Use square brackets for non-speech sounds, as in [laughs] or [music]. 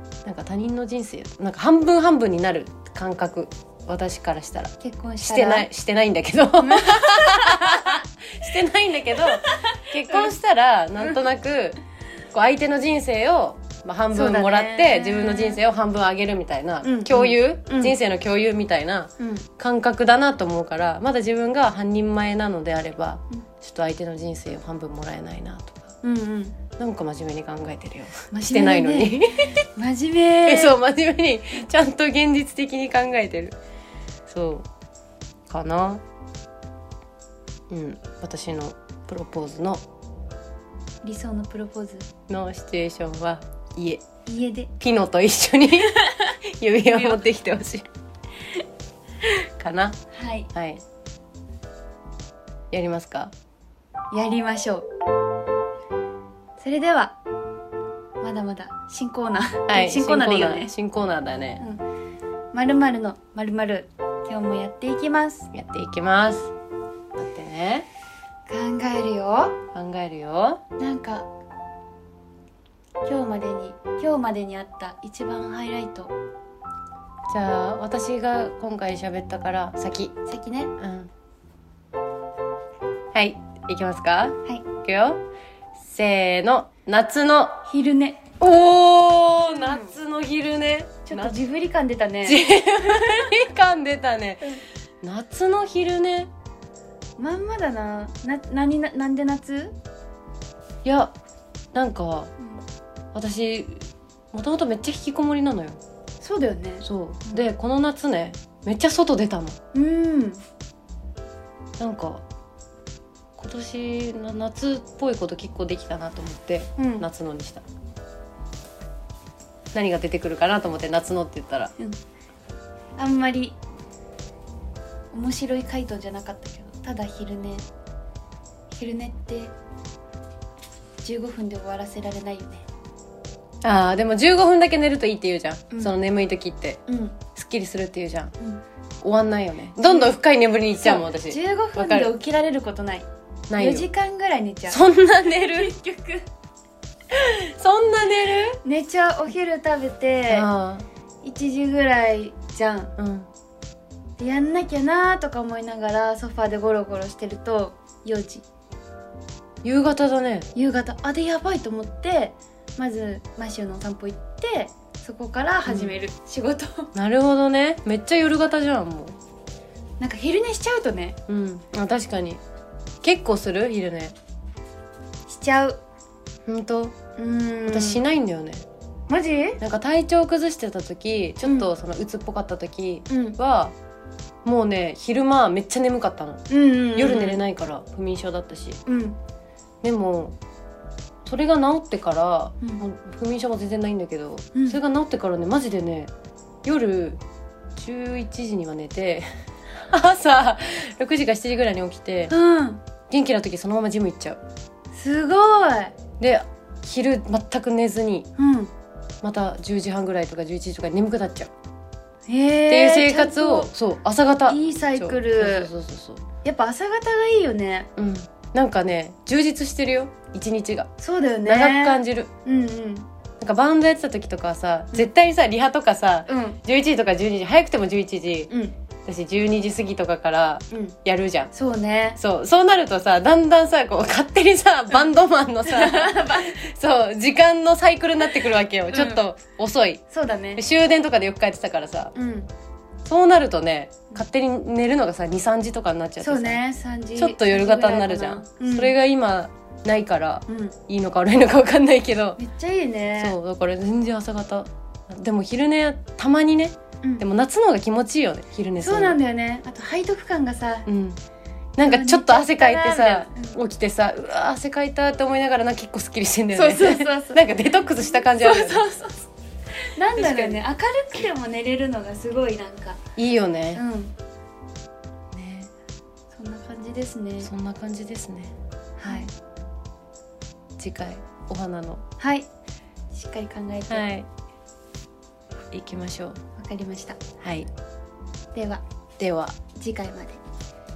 なんか他人の人生なんか半分半分になる感覚私からしたら結婚ししたてらないしてないんだけどしてないんだけど結婚したらなんとなくこう相手の人生をまあ半そう分だねもらって自分の人生を半分あげるみたいなうん共有うん人生の共有みたいなうん感覚だなと思うからまだ自分が半人前なのであればうんちょっと相手の人生を半分もらえないなとかうんうんなんか真面目に考えてるよししてないのに真面 [laughs] 目えそう真面目にちゃんと現実的に考えてるそうかなうん私のプロポーズの理想のプロポーズのシチュエーションは家家でピノと一緒に [laughs] 指輪持ってきてほしいかなはいはいやりますかやりましょうそれではまだまだ新コーナー、はい新コーナーでいいよね新コーナー新コーナーだねまるまるのまるまる今日もやっていきますやっていきます待ってね考えるよ考えるよなんか今日までに今日までにあった一番ハイライトじゃあ私が今回喋ったから先先ねうんはい、いきますか。はいいくよ。せーの、夏の。昼寝おんー、夏の昼寝。ちょっとジブリ感出たねジブリ感出たね。夏の昼寝。まんまだなな何ななんで夏、いや、なんか、私、もともとめっちゃ引きこもりなのよ。そうだよねそう。で、この夏ね、めっちゃ外出たの。うんなんか、今年の夏っぽいこと結構できたなと思って。うん夏のにした何が出てくるかなと思って夏のって言ったらあんまり面白い回答じゃなかったけどただ昼寝昼寝って15分で終わらせられないよねあーでも15分だけ寝るといいって言うじゃん、うんその眠い時ってうん、すっきりするって言うじゃんうん、終わんないよねどんどん深い眠りにいっちゃうもんそう私15わ分かでる起きられることないない4よ時間ぐらい寝ちゃうそんな寝る結局そんな寝る寝ちゃうお昼食べてあ1時ぐらいじゃんーうんでやんなきゃなーとか思いながらソファーでゴロゴロしてると4時夕方だね夕方あでやばいと思ってまずマシューのお散歩行ってそこから始める、仕事 [laughs] なるほどねめっちゃ夜型じゃんもなんか昼寝しちゃうとねううんあ確かに結構する昼寝しちゃうほんとうーん私しないんだよね、マジなんか体調崩してた時ちょっとその鬱っぽかった時、うんはもうね昼間めっちゃ眠かったのうんうん、うん、夜寝れいないから不眠症だったしうんでもそれが治ってから、うんもう不眠症も全然ないんだけど、うんそれが治ってからねマジでね夜11時には寝て [laughs] 朝6時か7時ぐらいに起きてうん元気な時そのままジム行っちゃうすごいで昼全く寝ずにうんまた10時半ぐらいとか11時とかに眠くなっちゃうっへえていう生活をそう朝方いいサイクルそうそうそうそうそうやっぱ朝方がいいよねうん、なんかね充実してるよ一日がそうだよね長く感じる、うんうんなんかバンドやってた時とかはさ絶対にさリハとかさうん11時とか12時早くても11時うん私12時過ぎとかからうんやるじゃんそうねそうそうなるとさだんだんさこう勝手にさバンドマンのさそう時間のサイクルになってくるわけよちょっと遅い、そうだね終電とかでよく帰ってたからさうんそうなるとね勝手に寝るのがさ23時とかになっちゃってそうさ、ね3時ちょっと夜型になるじゃん、それがが今ないからうんいいのか悪いのか分かんないけど、めっちゃいいねそうだから全然朝方でも昼寝たまにねうんでも夏の方が気持ちいいよね昼寝するそうなんだだよねあと背徳感がさうんなんかちょっと汗かいてさうん起きてさうわ汗かいたって思いながらなんか結構すっきりしてんだよねそうそうそうそう [laughs] なんかデトックスした感じあるよねなんだろうね明るくても寝れるのがすごいなんかいいようね,、んねそんな感じですねそんな感じですねはい次回お花のはいしっかり考えてわ、はい行きましょうかりましたはいではでは次回まで